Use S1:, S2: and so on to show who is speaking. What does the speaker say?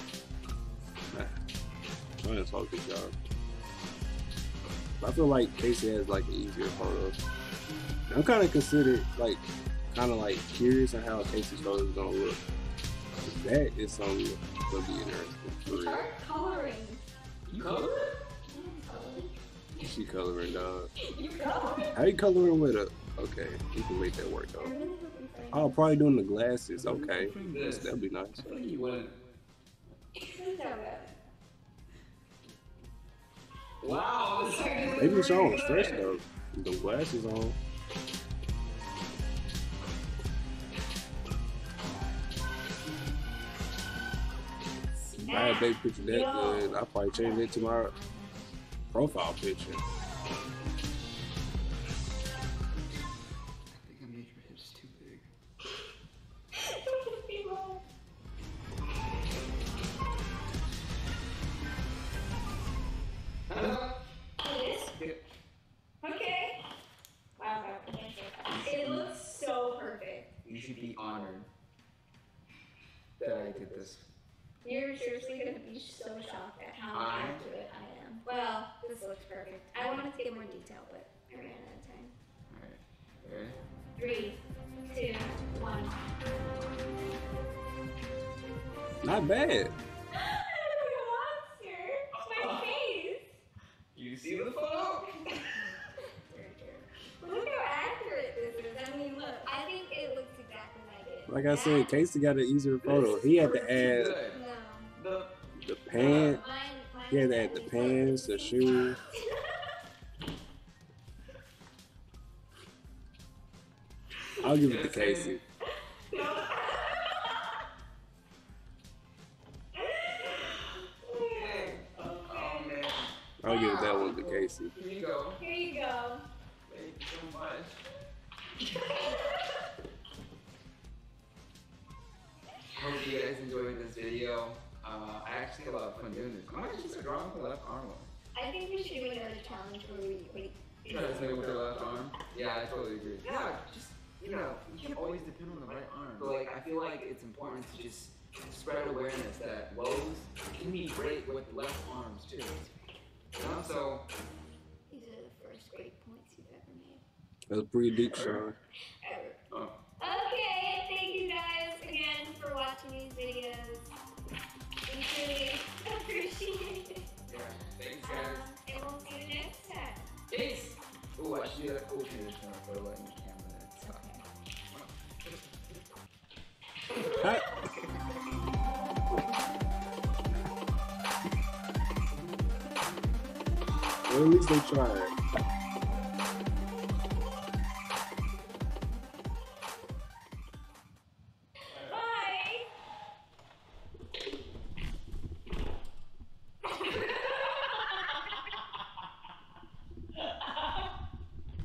S1: Nah. Sean is all good job. I feel like Kaycee has like an easier photo. I'm kind of considered like kind of like curious on how Kaycee's photo is gonna look. That is something that'll be interesting.
S2: Start coloring.
S3: You color it?
S1: She coloring, dog.
S2: You coloring?
S1: How you coloring with a? Okay, you can make that work
S2: I
S1: though.
S2: really hope you frame
S1: Oh, probably doing the glasses. Okay,
S3: This.
S1: that'd be nice.
S3: I think you wouldn't.
S2: It's so good.
S3: Wow,
S1: Maybe
S3: it's
S1: Sean
S3: pretty
S1: was fresh though. The glasses on. I had a baby picture that good, I'd probably change it to my profile picture.
S3: I think I made your hips too big.
S2: Okay. Wow, wow. It looks so perfect.
S3: You should be honored that I did this.
S2: You're seriously gonna be so shocked at how
S3: I-
S2: accurate I am. Well, this looks perfect. I wanted to get more detail, but I ran out of time.
S3: Alright. Ready?
S2: Three, two, one.
S1: Not bad.
S2: I look like a monster. My face.
S3: You see the photo?
S2: Look how accurate this is. I mean, look. I think it looks exactly like it.
S1: Like I said, Kaycee got an easier photo. He had to add
S3: Good.
S2: No.
S3: The
S1: the pants.
S2: Mine, mine
S1: Yeah,
S2: is
S1: they had the pants, the shoes. I'll give it to Kaycee.
S3: Oh man.
S1: I'll give that one to Kaycee.
S3: Here you go.
S2: Here you go.
S3: Thank you so much. Hope you guys enjoyed this video. Uh, I actually love a fun doing this. I might just start drawing with the left arm.
S2: I think we should do another challenge where we, we
S3: Try to say with the left arm. Yeah, I totally agree. Yeah, just you know, you can't always depend on the right arm. But like, I feel like it's important to just spread awareness that woes can be great with left arms too. You know, so
S2: These are the first great points you've ever made.
S1: That was pretty deep, Sean.
S2: Ever.
S3: oh,
S2: Okay, thank you guys again for watching these videos. Truly appreciate it.
S3: yeah. Thanks,
S2: Um,
S3: guys.
S2: and we'll see you next time.
S3: Peace. Ooh, I should do that cool for like the camera and stuff.
S1: Hi. At least they tried.